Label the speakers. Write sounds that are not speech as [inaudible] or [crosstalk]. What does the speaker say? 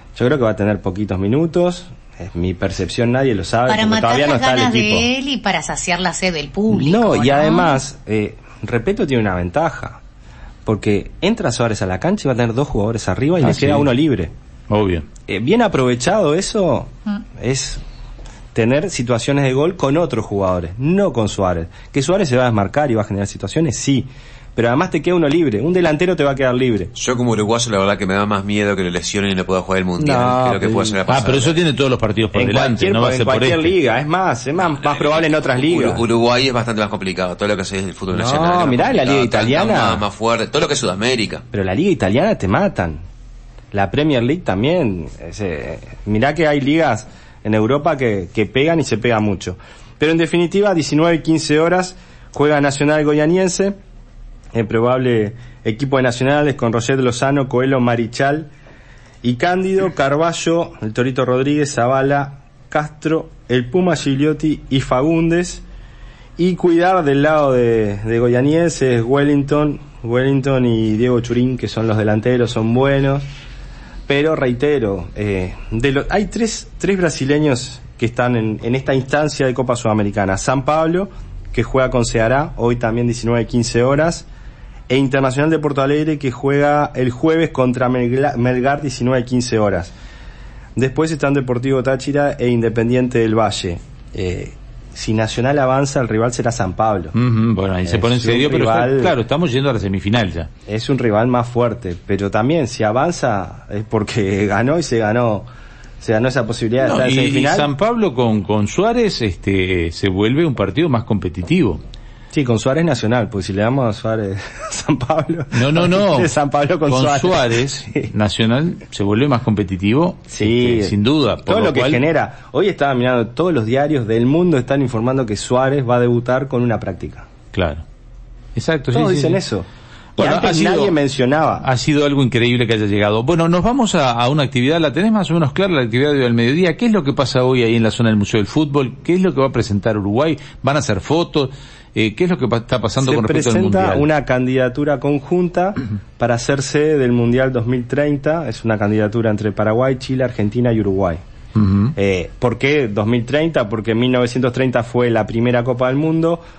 Speaker 1: Yo creo que va a tener poquitos minutos. Es mi percepción, nadie lo sabe.
Speaker 2: para
Speaker 1: porque
Speaker 2: matar
Speaker 1: todavía no
Speaker 2: las
Speaker 1: está
Speaker 2: ganas
Speaker 1: el equipo.
Speaker 2: de él y para saciar la sed del público.
Speaker 1: No, y además, eh, Repeto tiene una ventaja. Porque entra Suárez a la cancha y va a tener dos jugadores arriba y
Speaker 3: Ah,
Speaker 1: le
Speaker 3: sí.
Speaker 1: queda uno libre.
Speaker 3: Obvio.
Speaker 1: Eh, bien aprovechado eso es tener situaciones de gol con otros jugadores, no con Suárez. Que Suárez se va a desmarcar y va a generar situaciones, sí. Pero además te queda uno libre, un delantero te va a quedar libre.
Speaker 4: Yo como uruguayo la verdad que me da más miedo que lo lesionen y no pueda jugar el mundial.
Speaker 1: No,
Speaker 4: Creo que
Speaker 1: pero-
Speaker 4: puede ser la
Speaker 3: Ah,
Speaker 4: pasada.
Speaker 3: pero eso tiene todos los partidos por
Speaker 1: en
Speaker 3: delante,
Speaker 1: cualquier,
Speaker 3: no va a
Speaker 1: en
Speaker 3: ser por
Speaker 1: cualquier
Speaker 3: este.
Speaker 1: liga, es más, es más, más probable en otras ligas.
Speaker 4: Uru- Uruguay es bastante más complicado. Todo lo que hace es el fútbol
Speaker 1: No,
Speaker 4: nacional. es más
Speaker 1: mirá, la liga
Speaker 4: complicado,
Speaker 1: italiana.
Speaker 4: está Más, más fuerte. Todo lo que es Sudamérica.
Speaker 1: Pero la liga italiana te matan. La Premier League también. Ese- mirá que hay ligas en Europa que, que pegan y se pega mucho. Pero en definitiva, 19 y 15 horas juega Nacional Goianiense. El probable equipo de Nacionales con Roger Lozano, Coelho, Marichal y Cándido, Carballo, el Torito Rodríguez, Zavala, Castro, el Puma Gigliotti y Fagundes. Y cuidar del lado de, de Goyaniense es Wellington, Wellington y Diego Churín, que son los delanteros, son buenos. Pero reitero, eh, de lo- hay tres, tres brasileños que están en, en esta instancia de Copa Sudamericana. San Pablo, que juega con Ceará, hoy también 19-15 horas. E Internacional de Porto Alegre, que juega el jueves contra Melgla- Melgar 19-15 horas. Después están Deportivo Táchira e Independiente del Valle. Eh, si Nacional avanza, el rival será San Pablo.
Speaker 3: Ujú, bueno, ahí se
Speaker 1: Es
Speaker 3: pone en
Speaker 1: un
Speaker 3: serio, pero está-
Speaker 1: rival-
Speaker 3: claro, estamos yendo a la semifinal ya.
Speaker 1: Es un rival más fuerte, pero también si avanza es porque [laughs] ganó y se ganó, se ganó esa posibilidad
Speaker 3: No,
Speaker 1: de estar en
Speaker 3: y, y
Speaker 1: semifinal.
Speaker 3: San Pablo con, con Suárez este, se vuelve un partido más competitivo.
Speaker 1: Sí, con Suárez Nacional, pues si le damos a Suárez [laughs] San Pablo.
Speaker 3: No, no, no.
Speaker 1: [laughs] San Pablo con, Suárez. Sí.
Speaker 3: Nacional se vuelve más competitivo,
Speaker 1: [laughs] Sí,
Speaker 3: este, sin duda. por
Speaker 1: Todo lo, que
Speaker 3: cual-
Speaker 1: genera. Hoy estaba mirando, todos los diarios del mundo están informando que Suárez va a debutar con una práctica.
Speaker 3: Claro. Exacto, sí,
Speaker 1: Todos
Speaker 3: sí,
Speaker 1: dicen
Speaker 3: sí.
Speaker 1: eso. Y
Speaker 3: Bueno,
Speaker 1: antes
Speaker 3: ha sido-
Speaker 1: nadie mencionaba.
Speaker 3: Ha sido algo increíble que haya llegado. Bueno, nos vamos a, a una actividad, la tenés más o menos clara, la actividad de hoy al mediodía. ¿Qué es lo que pasa hoy ahí en la zona del Museo del Fútbol? ¿Qué es lo que va a presentar Uruguay? ¿Van a hacer fotos? Eh, ¿Qué es lo que pa- está pasando
Speaker 1: Se
Speaker 3: con respecto al
Speaker 1: presenta
Speaker 3: Mundial?
Speaker 1: una
Speaker 3: [clears throat]
Speaker 1: candidatura conjunta para ser sede del Mundial 2030. Es una candidatura entre Paraguay, Chile, Argentina y Uruguay.
Speaker 3: Ujú.
Speaker 1: Eh, ¿Por qué 2030? Porque en 1930 fue la primera Copa del Mundo,